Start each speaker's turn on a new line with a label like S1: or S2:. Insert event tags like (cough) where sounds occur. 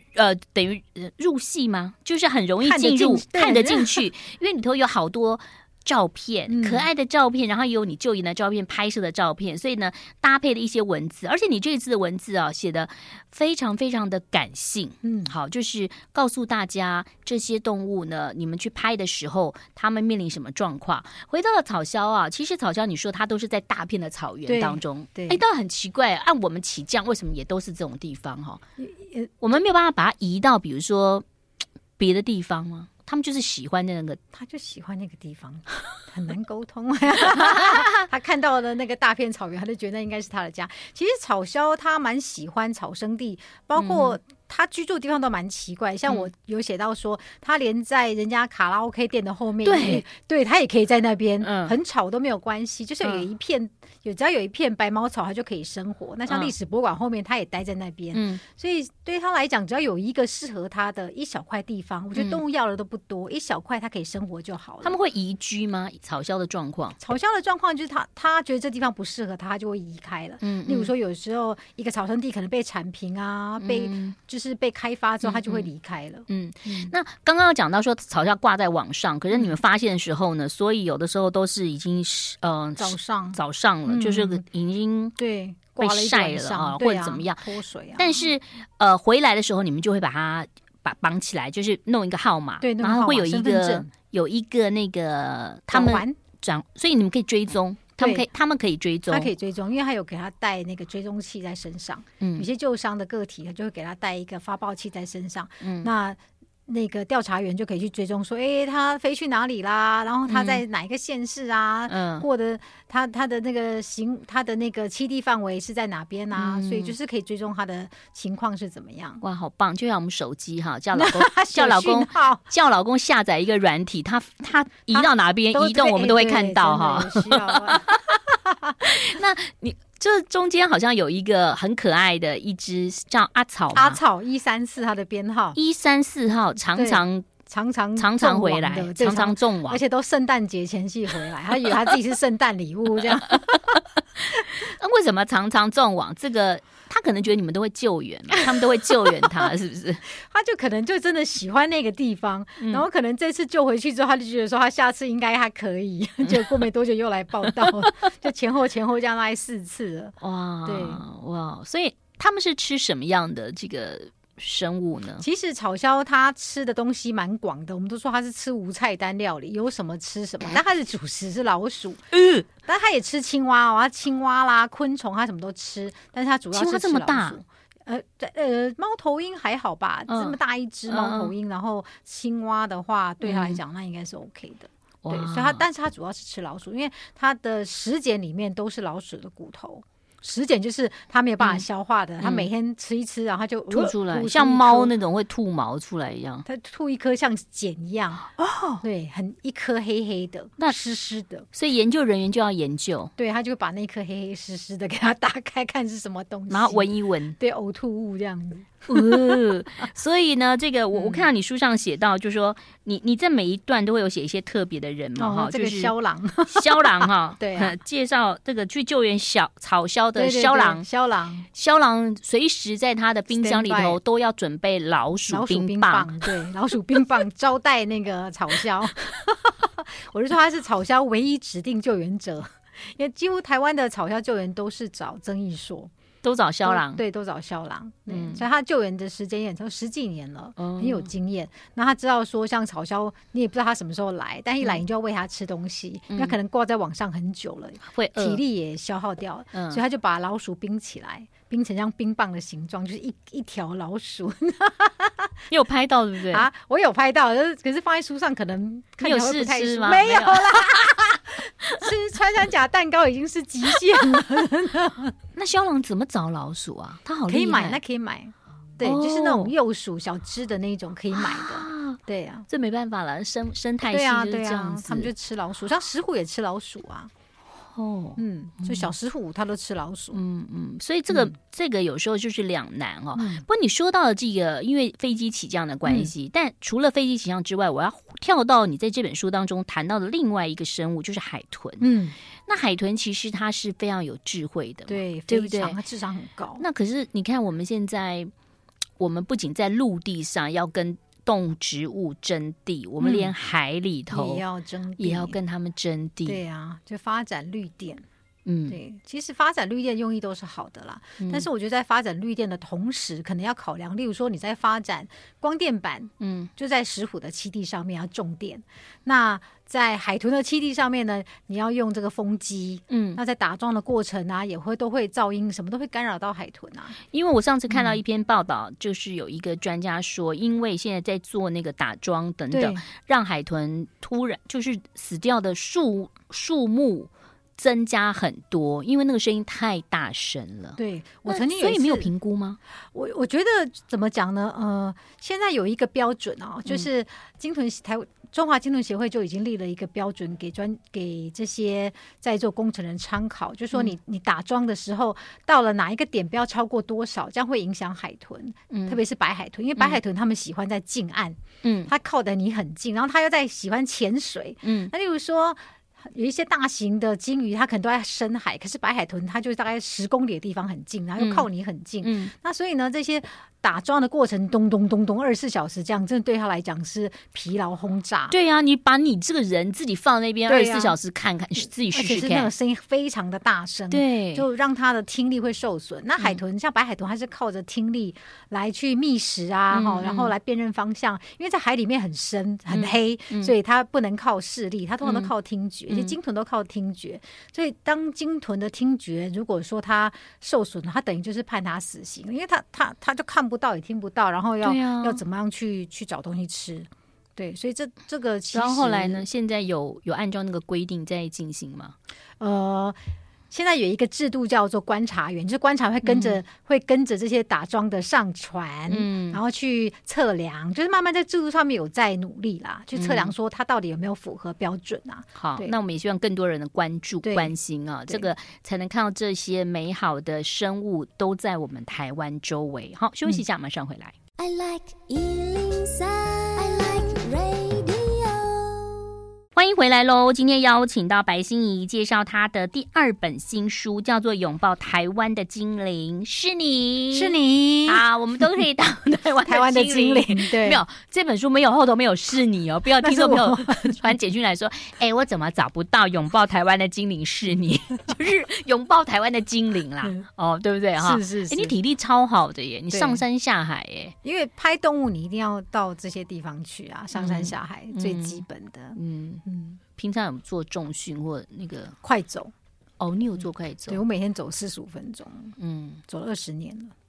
S1: 呃，等于呃入戏吗？就是很容易
S2: 看得
S1: 进入
S2: 进，对
S1: 看得进
S2: (laughs)
S1: 去，因为里头有好多照片，
S2: 嗯
S1: 可爱的照片，然后也有你救援的照片、拍摄的照片，所以呢，搭配的一些文字，而且你这次的文字啊，写的非常非常的感性，
S2: 嗯，
S1: 好，就是告诉大家这些动物呢，你们去拍的时候，它们面临什么状况。回到了草鸮啊，其实草鸮你说它都是在大片的草原
S2: 对
S1: 当中，
S2: 对
S1: 哎，但很奇怪，按我们起降为什么也都是这种地方哈、我们没有办法把它移到比如说别的地方吗？他们就是喜欢那个，
S2: 他就喜欢那个地方，很难
S1: (laughs)
S2: 沟通。他看到了那个大片草原，他就觉得那应该是他的家。其实草鸮它蛮喜欢草生地，包括
S1: 嗯
S2: 它居住的地方都蛮奇怪。像我有写到说，它连在人家卡拉 OK 店的后面，
S1: 对
S2: 也，对，它也可以在那边，
S1: 嗯
S2: 很吵都没有关系。就是有
S1: 嗯
S2: 一片，有只要有一片白毛草，它就可以生活。那像
S1: 嗯
S2: 历史博物馆后面，它也待在那边。
S1: 嗯
S2: 所以对他来讲，只要有一个适合他的一小块地方，我觉
S1: 嗯
S2: 得动物要的都不多，一小块他可以生活就好了。
S1: 他们会移居吗？草鸮的状况，
S2: 草鸮的状况就是他他觉得这地方不适合他，他就会移开了。
S1: 嗯
S2: 例如，说，有时候一个草生地可能被铲平啊，被
S1: 嗯
S2: 就是被开发之后，
S1: 嗯
S2: 他就会离开了。
S1: 嗯，
S2: 嗯
S1: 那刚刚讲到说草鸮挂在网上，可是你们发现的时候呢，所以有的时候都是已经是嗯、
S2: 早上
S1: 早上了，
S2: 嗯哦
S1: 就是已经。
S2: 对
S1: 被
S2: 挂了一个晚
S1: 晒了啊
S2: 上，对
S1: 或者怎么样
S2: 脱水啊。
S1: 但是呃，回来的时候你们就会把它把绑起来，就是弄一个号码，
S2: 对弄个
S1: 然后
S2: 号码
S1: 会有一
S2: 身份
S1: 个
S2: 证
S1: 有一个那个他
S2: 转
S1: 们
S2: 环
S1: 转，所以你们可以追踪。他们可以，他们可以追踪，
S2: 他可以追踪，因为他有给他带那个追踪器在身上。
S1: 嗯
S2: 有些旧伤的个体，他就会给他带一个发报器在身上。
S1: 嗯
S2: 那那个调查员就可以去追踪说，哎，他飞去哪里啦？然后他在哪一个县市啊？
S1: 嗯，
S2: 过的他他的那个行他的那个栖地范围是在哪边啊？
S1: 嗯
S2: 所以就是可以追踪他的情况是怎
S1: (laughs)
S2: 么样。
S1: 哇，好棒！就像我们手机
S2: (laughs)
S1: 哈，叫老公
S2: 小
S1: 叫老公
S2: 讯号
S1: 叫老公下载一个软体，他他移到哪边
S2: 都
S1: 移动，我们都会
S2: 对
S1: 看到哈。，
S2: 真的有需
S1: (laughs)
S2: 要啊
S1: 这中间好像有一个很可爱的一只叫阿草嘛，
S2: 阿草一三四它的编号
S1: 一三四号常常
S2: 常常
S1: 常常回来
S2: 中网的，对
S1: 常常中
S2: 而
S1: 网。
S2: 且都圣诞节前夕回来，他以为他自己是圣诞礼物这样。
S1: 那为什么常常中网？这个他可能觉得你们都会救援嘛，他们都会救援
S2: (laughs)
S1: 他，是不是？
S2: 他就可能就真的喜欢那个地方，
S1: 嗯
S2: 然后可能这次救回去之后，他就觉得说他下次应该还可 (laughs) 以，结果过没多久又来报道了， (laughs) 就前后前后这样来四次了。
S1: 哇，
S2: 对
S1: 哇，哦所以他们是吃什么样的这个生物呢？
S2: 其实草鸮它吃的东西蛮广的，我们都说它是吃无菜单料理，有什么吃 (laughs) 什么。但它的主食是老鼠，
S1: 嗯，
S2: 但它也吃青蛙哦，它青蛙啦、昆虫，啊它什么都吃，但是它主要是
S1: 青蛙
S2: 吃
S1: 这么大
S2: 老鼠。呃，对呃，猫头鹰还好吧，
S1: 嗯
S2: 这么大一只猫头鹰，然后青蛙的话，对它来讲，那应该是 OK 的。
S1: 哇哦
S2: 对，所以它，但是它主要是吃老鼠，因为它的食碱里面都是老鼠的骨头。食碱就是它没有办法
S1: 嗯
S2: 消化的，它
S1: 嗯
S2: 每天吃一吃，然后它就呃
S1: 吐出来，
S2: 一
S1: 像猫
S2: 颗，
S1: 那种会吐毛出来一样。
S2: 它吐一颗像碱一样哦，对，很一颗黑黑的，
S1: 那
S2: 湿湿的，
S1: 所以研究人员就要研究，
S2: 对，它就会把那颗黑黑湿湿的给它打 (laughs) 开看是什么东西，
S1: 然后闻一闻，
S2: 对呕吐物这样子，
S1: 呃，所以呢，这个我
S2: 嗯
S1: 我看到你书上写到，就说你你在每一段都会有写一些特别的人嘛，哈、
S2: 哦，这
S1: 就
S2: 个
S1: 是
S2: 肖郎，，
S1: 肖郎哈
S2: (laughs) 对啊
S1: 呃 (laughs) 介绍这个去救援小草鸮
S2: (laughs) 对
S1: 的
S2: 对
S1: 肖
S2: 对
S1: 郎，
S2: 肖郎，
S1: 肖郎随时在他的冰箱里
S2: Standby
S1: 头都要准备老
S2: 老
S1: 鼠
S2: 鼠
S1: 冰
S2: 冰
S1: 棒，
S2: 棒，对， (laughs) 老鼠冰棒招待那个草鸮， (laughs) 我就说他是草鸮唯一指定救援者， (laughs) 因为几乎台湾的草鸮救援都是找曾义硕，
S1: 都找肖郎
S2: 都，对，都找肖郎，
S1: 嗯
S2: 嗯，所以他救援的时间也从十几年了。
S1: 哦
S2: 很有经验，那他知道说，像草鸮，你也不知道他什么时候来，但一来你就要喂它吃东西，
S1: 嗯
S2: 那可能挂在网上很久了，
S1: 会饿
S2: 体，力也消耗掉了，
S1: 嗯
S2: 所以他就把老鼠冰起来，冰成像冰棒的形状，就是一一条老鼠。
S1: 你有拍到对不对？
S2: 啊，我有拍到，就是可是放在书上可能看起来会不太
S1: 你有试吃
S2: 舒
S1: 吗
S2: 没有
S1: 没有
S2: 啦，吃穿山甲蛋糕已
S1: (laughs)
S2: 经是极限了，
S1: 那肖郎怎么找老鼠啊？他好厉
S2: 可
S1: 害，
S2: 以买，那可以买。对，就是那
S1: 哦
S2: 种幼鼠小只的那种可以买的，
S1: 啊，
S2: 对呀、
S1: 这没办法了，生生态
S2: 对
S1: 系
S2: 呀，
S1: 就是
S2: 对
S1: 这样
S2: 呀，
S1: 子，
S2: 他们就吃老鼠，像石虎也吃老鼠啊，
S1: 哦。
S2: 嗯，就小石虎它都吃老鼠，
S1: 嗯嗯，所以这个、
S2: 嗯
S1: 这个有时候就是两难哦。
S2: 嗯
S1: 不过你说到的这个，因为飞机起降的关系，但除了飞机起降之外，我要跳到你在这本书当中谈到的另外一个生物，就是海豚。
S2: 嗯，
S1: 那海豚其实它是非常有智慧的，。
S2: 对，
S1: 对
S2: 非
S1: 不对
S2: 常它智商很高，
S1: 那可是你看，我们现在我们不仅在陆地上要跟动植物争地，我们
S2: 嗯
S1: 连海里头
S2: 也要争，
S1: 也要。跟它们争地。
S2: 对啊，就发展绿电。
S1: 嗯，
S2: 对，其实发展绿电用意都是好的啦，但是我觉得在发展绿电的同时，可能要考量，例如说你在发展光电板，
S1: 嗯，
S2: 就在石虎的栖地上面要种电，那在海豚的栖地上面呢，你要用这个风机。
S1: 嗯，
S2: 那在打桩的过程啊，也会都会噪音，什么都会干扰到海豚啊。
S1: 因为我上次看到一篇报道，就是有一个专家说，因为现在在做那个打桩等
S2: 对
S1: 等，让海豚突然就是死掉的数数目增加很多，因为那个声音太大声了。
S2: 对，我
S1: 那
S2: 曾经有
S1: 所
S2: 一
S1: 以没有
S2: 次
S1: 评估吗？
S2: 我我觉得怎么讲呢？呃，现在有一个标准啊，
S1: 嗯
S2: 就是金屯台中华金屯协会就已经立了一个标准给专给这些在做工程人参考，就
S1: 嗯
S2: 说你、你打桩的时候到了哪一个点不要超过多少，这样会影响海豚，
S1: 嗯
S2: 特别是白海豚，因为白海豚它们喜欢在近岸，
S1: 嗯
S2: 它靠得你很近，然后它又在喜欢潜水。
S1: 嗯
S2: 那例如说。有一些大型的鲸鱼，它可能都在深海，可是白海豚它就大概十公里的地方很近，然后又靠你很近，
S1: 嗯，
S2: 那所以呢，这些打桩的过程，咚咚咚咚，二十四小时这样，真的对他来讲是疲劳轰炸。
S1: 对呀、你把你这个人自己放在那边二
S2: 对
S1: 十
S2: 呀
S1: 四小时看看，自己
S2: 而
S1: 试
S2: 且
S1: 试
S2: 是那
S1: 看
S2: 个。声音非常的大声，，
S1: 对，嗯
S2: 就让他的听力会受损。那海豚、像白海豚，它是靠着听力来去觅食啊，
S1: 嗯
S2: 哈、
S1: 嗯
S2: 然后来辨认方向，因为在海里面很深很黑，
S1: 嗯
S2: 所以它不能靠视力，它通常都靠听觉，而且鲸豚都靠听觉。所以当鲸豚的听觉如果说它受损了，它等于就是判它死刑，因为它它它就看不不到也听不到，然后要、
S1: 对啊
S2: 要怎么样去去找东西吃？对，所以这这个其实
S1: 然后后来呢？？现在有有按照那个规定在进行吗？
S2: 呃，现在有一个制度叫做观察员，就是观察会跟着、会跟着这些打桩的上船，
S1: 嗯
S2: 然后去测量，就是慢慢在制度上面有在努力啦，去测量说它到底有没有符合标准啊。
S1: 好，
S2: 对
S1: 那我们也希望更多人的关注、
S2: 对
S1: 关心啊，
S2: 对
S1: 这个才能看到这些美好的生物都在我们台湾周围。好，休息
S2: 嗯
S1: 一下，马上回来。
S3: I like Ealing Sound. I like radio.
S1: 欢迎回来喽！今天邀请到白心怡介绍她的第二本新书，叫做《拥抱台湾的精灵》，是你，
S2: 是你
S1: 啊，我们都可以
S2: (laughs)
S1: 当台湾
S2: 台湾的精灵
S1: 灵。，
S2: 对，
S1: 没有这本书没有后头没有是你
S2: (laughs)
S1: 哦，不要听众朋友 (laughs)
S2: 那
S1: 传简讯来说，哎、我怎么找不到拥抱台湾的精灵是你，就是 (laughs) 拥抱台湾的精灵啦，
S2: 嗯
S1: 哦，对不对哈？
S2: 是是
S1: 哎
S2: 是，
S1: 你体力超好的耶，你
S2: 对
S1: 上山下海耶，
S2: 因为拍动物你一定要到这些地方去啊，上山下海、最基本的，
S1: 嗯，
S2: 嗯，
S1: 平常有做重训或那个
S2: 快走，
S1: 哦，你有做快走
S2: 对，我每天走四十五分钟，
S1: 嗯，
S2: 走了二十年了，